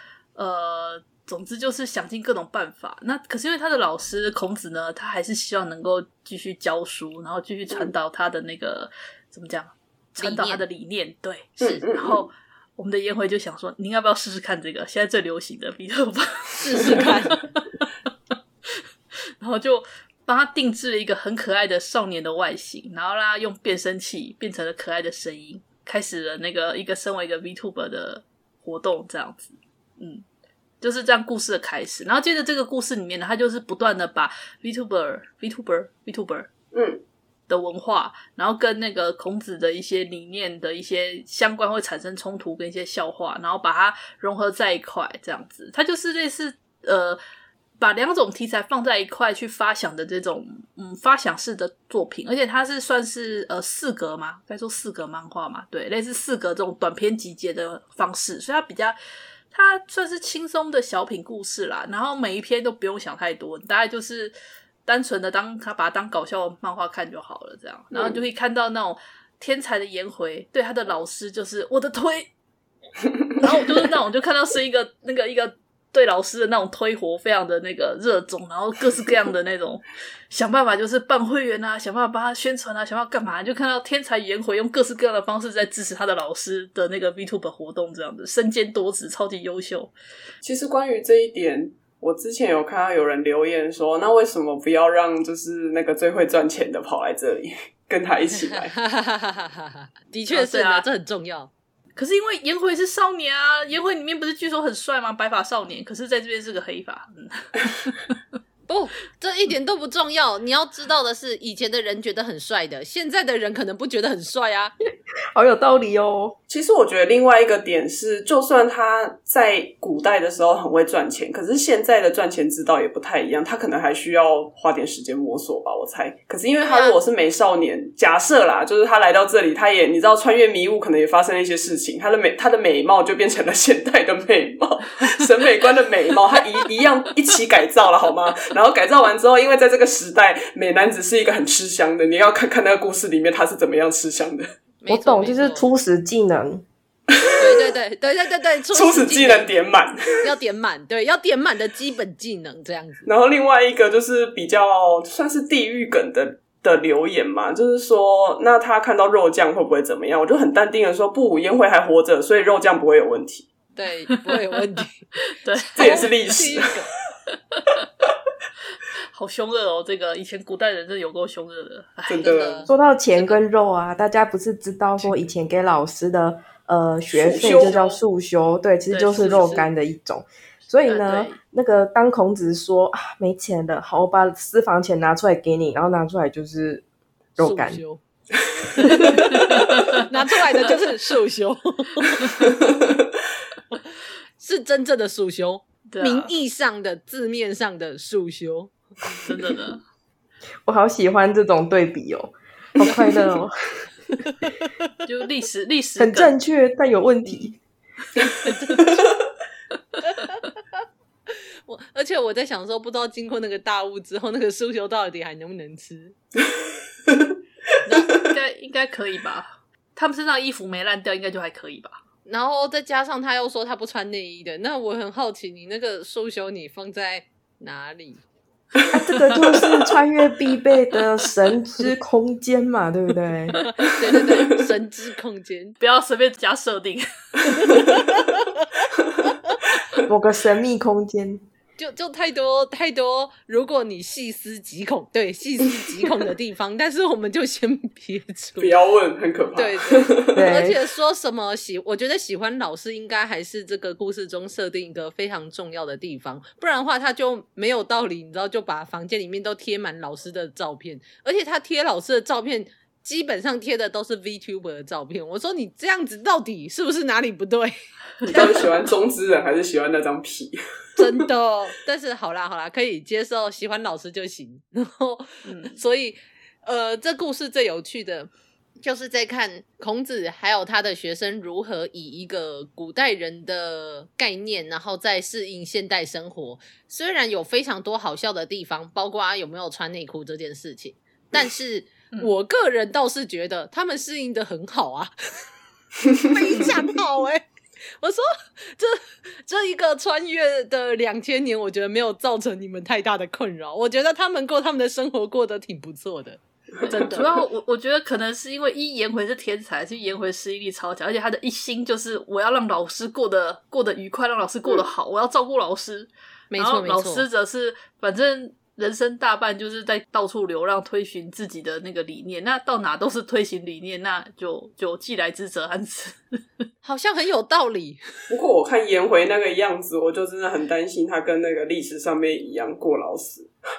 呃，总之就是想尽各种办法。那可是因为他的老师孔子呢，他还是希望能够继续教书，然后继续传嗯导他的那个、怎么讲，传导他的理念，对，嗯是然后我们的颜回就想说，您要不要试试看这个现在最流行的比特币？ 试试看。然后就帮他定制了一个很可爱的少年的外形，然后让他用变声器变成了可爱的声音，开始了那个一个身为一个 VTuber 的活动，这样子，嗯，就是这样故事的开始。然后接着这个故事里面呢，他就是不断的把 VTuber、VTuber、VTuber 嗯，的文化，然后跟那个孔子的一些理念的一些相关会产生冲突跟一些笑话，然后把它融合在一块，这样子，它就是类似呃，把两种题材放在一块去发想的这种嗯发想式的作品，而且它是算是呃四格嘛，该说四格漫画嘛，对，类似四格这种短篇集结的方式，所以它比较。它算是轻松的小品故事啦，然后每一篇都不用想太多，大概就是单纯的当他把它当搞笑漫画看就好了，这样，然后你就可以看到那种天才的颜回对他的老师就是我的推，然后我就是那种就看到是一个那个一个对老师的那种推活非常的那个热衷，然后各式各样的那种想办法就是办会员啊，想办法帮他宣传啊，想办法干嘛，就看到天才颜回用各式各样的方式在支持他的老师的那个 VTuber 活动，这样子身兼多职，超级优秀。其实关于这一点，我之前有看到有人留言说，那为什么不要让就是那个最会赚钱的跑来这里，跟他一起来？ 的确是啊对啊的，这很重要。可是因为颜回是少年啊，颜回里面不是据说很帅吗？白发少年，可是在这边是个黑发，嗯，不，这一点都不重要。你要知道的是，以前的人觉得很帅的，现在的人可能不觉得很帅啊。好有道理哦。其实我觉得另外一个点是，就算他在古代的时候很会赚钱，可是现在的赚钱之道也不太一样，他可能还需要花点时间摸索吧，我猜。可是因为他如果是美少年，假设啦，就是他来到这里，他也你知道穿越迷雾，可能也发生了一些事情，他的美他的美貌就变成了现代的美貌，审美观的美貌，他一一样一起改造了好吗？然后改造完之后，因为在这个时代，美男子是一个很吃香的，你要看看那个故事里面他是怎么样吃香的。没我错懂，就是。没错初始技能。对对对对对对对，初初始技能点满，要点满，对，要点满的基本技能这样子。然后另外一个就是比较算是地域梗的的留言嘛，就是说，那他看到肉酱会不会怎么样？我就很淡定的说，不，颜回还活着，所以肉酱不会有问题。对，不会有问题。对，这也是历史第一 个好凶恶哦！这个以前古代人真的有够凶恶的，哎真真的的说到钱跟肉啊，大家不是知道说以前给老师的呃学费束修就叫束修，对，其实对就是肉干的一种。所以啊呢对，那个当孔子说啊没钱了，好，我把私房钱拿出来给你，然后拿出来就是肉干束，修拿出来的就是束修，是真正的束修，对啊名义上的字面上的束修。真的的，我好喜欢这种对比哦，好快乐哦，就历史历史很梗正确但有问题。我而且我在想说，不知道经过那个大雾之后，那个束修到底还能不能吃？应该应该可以吧？他们身上衣服没烂掉，应该就还可以吧？然后再加上他又说他不穿内衣的，那我很好奇，你那个束修你放在哪里？ 啊，这个就是穿越必备的神之空间嘛，对不对？对对对，神之空间。不要随便加设定，某个神秘空间。就就太多太多，如果你细思极恐，对细思极恐的地方， 但是我们就先撇除不。要问，很可怕。对对， 对，而且说什么喜，我觉得喜欢老师应该还是这个故事中设定一个非常重要的地方，不然的话他就没有道理，你知道，就把房间里面都贴满老师的照片，而且他贴老师的照片，基本上贴的都是 VTuber 的照片。我说你这样子到底是不是哪里不对？ 你到底喜欢中之人还是喜欢那张皮？ 真的。哦但是好啦好啦，可以接受，喜欢老师就行。 然后，嗯所以呃，这故事最有趣的。就是在看孔子还有他的学生如何以一个古代人的概念，然后再适应现代生活。虽然有非常多好笑的地方，包括啊有没有穿内裤这件事情，但是嗯我个人倒是觉得他们适应的很好啊，非常好哎、我说，这这一个穿越的两千年，我觉得没有造成你们太大的困扰。我觉得他们过他们的生活过得挺不错的， 真主的。要我我觉得可能是因为一颜回是天才，就颜回适应力超强，而且他的一心就是我要让老师过得过得愉快，让老师过得好，我要照顾老师。嗯没然错后没老错师则是反正人生大半就是在到处流浪，推行自己的那个理念。那到哪都是推行理念，那就就既来之则安之。好像很有道理。不过我看颜回那个样子，我就真的很担心他跟那个历史上面一样过劳死。